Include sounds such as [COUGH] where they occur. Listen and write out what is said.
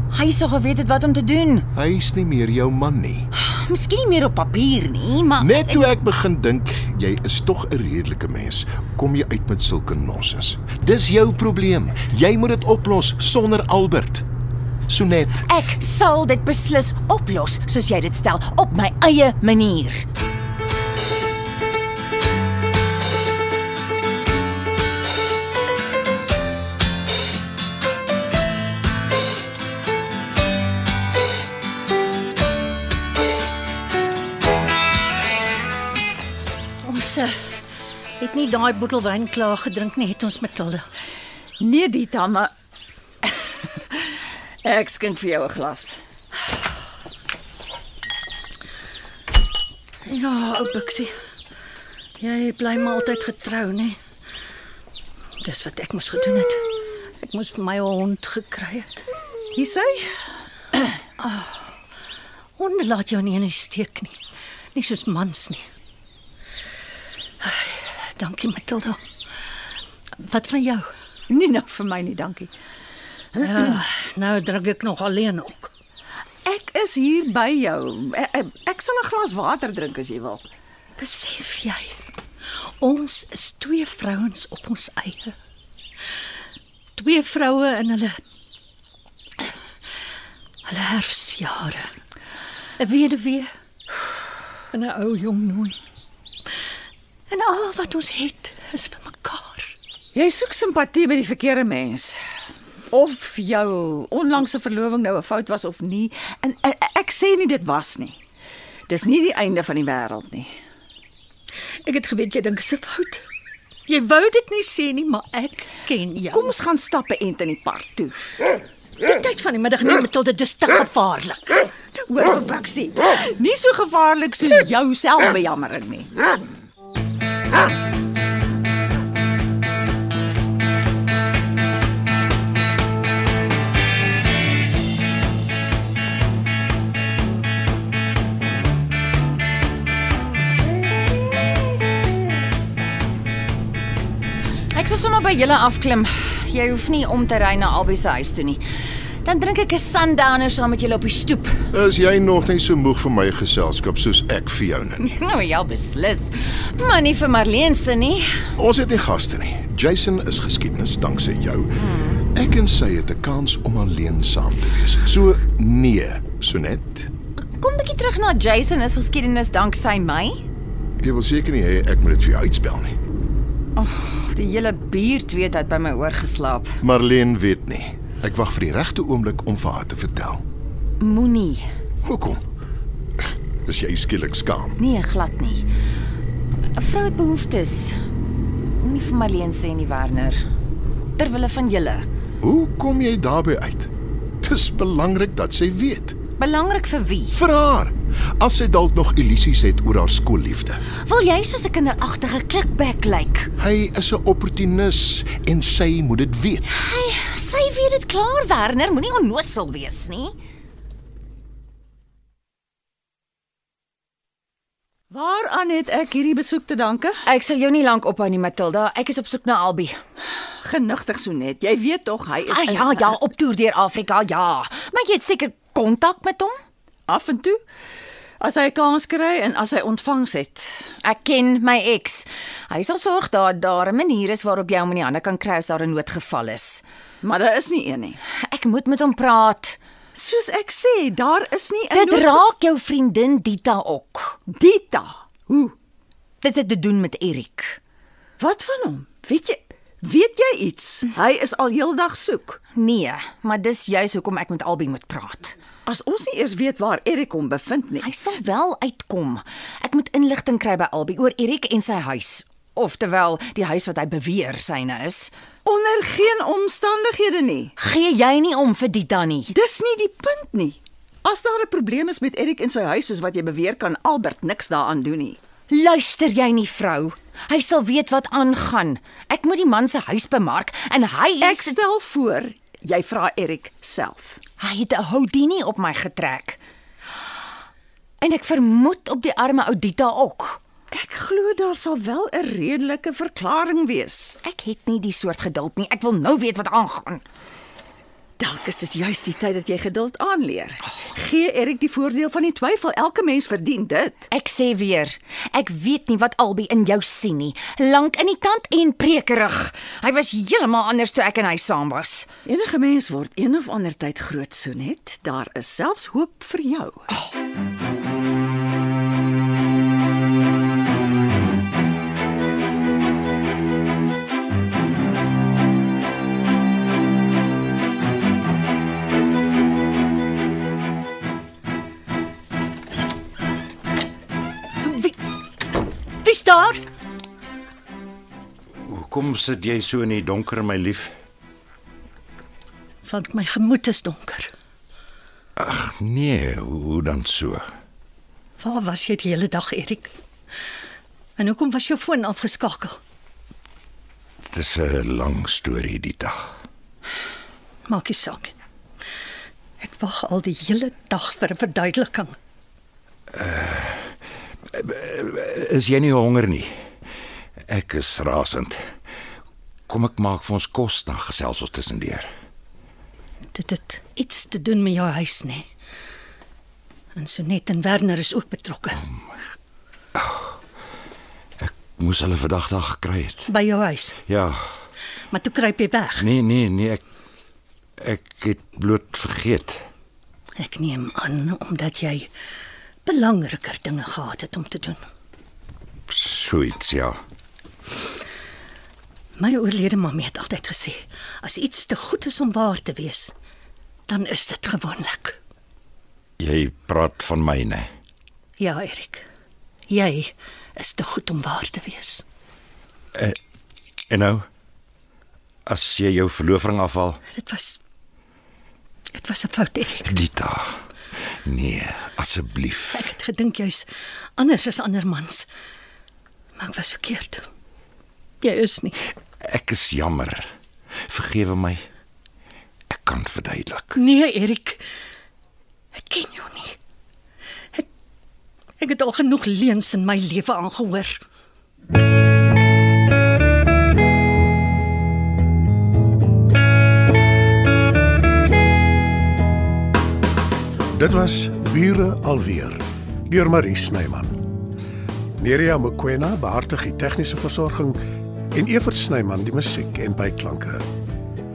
Hy sou geweet het wat om te doen. Hy's nie meer jou man nie. Miskien nie meer op papier nie, maar Net toe ek begin dink jy is tog 'n redelike mens, kom jy uit met sulke nonsens. Dis jou probleem. Jy moet dit oplos sonder Albert. Sonet. ek sal dit beslis oplos soos jy dit stel op my eie manier. Ons eh, het nie daai bottel wyn klaar gedrink nie, het ons Matilda. Nee, dit dan maar [LAUGHS] Ek skink vir jou 'n glas. Ja, ou Bixie. Jy bly maar altyd getrou, nê? Dis wat ek moes gedoen het. Ek moes vir my hond gekry het. Hier sê, Honde laat jou nie in die steek nie. Nie soos mans nie. Ai, Dankie Matilda. Wat van jou? [LAUGHS] nie nou vir my nie, dankie. Nou drink ek nog alleen ook. Ek is hier by jou. Ek, ek, ek sal 'n glas water drink as jy wil. Besef jy? Ons is twee vrouens op ons eie. Twee vroue in hulle hulle herfsjare. 'n Weduwee en 'n ou jong nooi. En al wat ons het is vir mekaar. Jy soek simpatie by die verkeerde mens. Of jou onlangse verloving nou 'n fout was of nie. En ek, ek sê nie dit was nie. Dis nie die einde van die wêreld nie. Ek het geweet jy dink dit is 'n fout. Jy wou dit nie sê nie, maar ek ken jou. Kom ons gaan stappe ent in die park toe. die tyd van die middag nie, Matilda, dis te gevaarlik. Hoor vir Baksie. Nie so gevaarlik soos jou selfbejammering nie. Ek sou sommer by julle afklim. Jy hoef nie om te ry na Albie se huis toe nie. Dan drink ek 'n sundowner saam met julle op die stoep. Is jy nog nie so moeg vir my geselskap soos ek vir jou nie? Nou ja, beslis. Maar nie vir Marlene se nie. Ons het nie gaste nie. Jason is geskiedenis danksy jou. Ek en sy het 'n kans om alleen saam te wees. So nee, Sonet. Kom bietjie terug na Jason is geskiedenis danksy my. Jy wil seker nie hê ek moet dit vir jou uitspel nie. Die hele buurt weet hy het by my oor geslaap. Marlene weet nie. Ek wag vir die regte oomblik om vir haar te vertel. Moenie. Hoekom? [LAUGHS] Is jy skielik skaam? Nee, glad nie. 'n Vrou het behoeftes. Moenie vir Marlene sê nie, Werner. Ter wille van julle. Hoe kom jy daarby uit? Dis belangrik dat sy weet. Belangrik vir wie? Vir haar. As sy dalk nog illusies het oor haar skoolliefde. Wil jy soos 'n kinderagtige klikbek lyk? Like? Hy is 'n opportunis en sy moet dit weet. Hy, sy weet dit klaar, Werner, moenie onnosel wees nie. Waaraan het ek hierdie besoek te danke? Ek sal jou nie lank ophou nie, Matilda. Ek is op soek na Albie. Genigtig so net. Jy weet tog hy is Ah in- ja, ja, op toer deur Afrika, ja. Maar jy het seker kontak met hom? af en toe as hy 'n kans kry en as hy ontvangs het. Ek ken my ex. Hy sal sorg dat daar 'n manier is waarop jy hom in die hande kan kry as daar 'n noodgeval is. Maar daar is nie een nie. Ek moet met hom praat. Soos ek sê, daar is nie 'n Dit nood- raak jou vriendin Dita ook. Dita. Hoe? Dit het te doen met Erik. Wat van hom? Weet jy weet jy iets? Hy is al heeldag soek. Nee, maar dis juis hoekom ek met Albie moet praat. As ons nie eers weet waar Erik hom bevind nie. Hy sal wel uitkom. Ek moet inligting kry by Albie oor Erik en sy huis, oftewel die huis wat hy beweer syne is. Onder geen omstandighede nie. Gee jy nie om vir die tannie? Dis nie die punt nie. As daar 'n probleem is met Erik en sy huis soos wat jy beweer, kan Albert niks daaraan doen nie. Luister jy nie, vrou? Hy sal weet wat aangaan. Ek moet die man se huis bemark en hy Ek is stel voor jy vra Erik self. hy het 'n houdini op my getrek. En ek vermoed op die arme Oudita ook. Ek glo daar sal wel 'n redelike verklaring wees. Ek het nie die soort geduld nie. Ek wil nou weet wat aangaan. Dalk is dit juis die tyd dat jy geduld aanleer. Gee Erik die voordeel van die twyfel. Elke mens verdien dit. Ek sê weer, ek weet nie wat Albie in jou sien nie. Lank in die tand en prekerig. Hy was heeltemal anders toe ek en hy saam was. Enige mens word een of ander tyd groot, Sonet. Daar is selfs hoop vir jou. Wie Wie's daar? Hoekom sit jy so in die donker, my lief? Want my gemoed is donker. Nee, hoe hoe dan so? Waar was jy die hele dag, Erik? En hoekom was jou foon afgeskakel? Dis 'n lang storie die dag. Maak nie saak. nie. Ek wag al die hele dag vir 'n verduideliking. Is jy nie honger nie? Ek is rasend. Kom ek maak vir ons kos dan gesels ons tussendeur. Dit het iets te doen met jou huis, nê? En Sonet en Werner is ook betrokke Moes hulle vandag dag gekry het. by jou huis, Ja. maar toe kruip jy weg. Nee, nee, nee, ek ek het bloot vergeet. Ek neem aan omdat jy belangriker dinge gehad het om te doen. So iets, ja. My oorlede mamma het altyd gesê, as iets te goed is om waar te wees, dan is dit gewoonlik. Jy praat van myne. Ja, Erik. Jy is te goed om waar te wees. En nou as jy jou verloving afhaal, Dit was Dit was 'n fout, Erik. Dita. Nee, asseblief. Ek het gedink jy's anders as ander mans. Maar ek was verkeerd. Jy is nie. Ek is jammer. Vergewe my. Ek kan verduidelik. Nee, Erik. Ek ken jou nie. Ek ek het al genoeg leuns in my lewe aangehoor. Dit was Bure alweer deur Marie Snyman. Nerea Mkwena behartig die tegniese versorging en Evert Snyman die musiek en byklanke.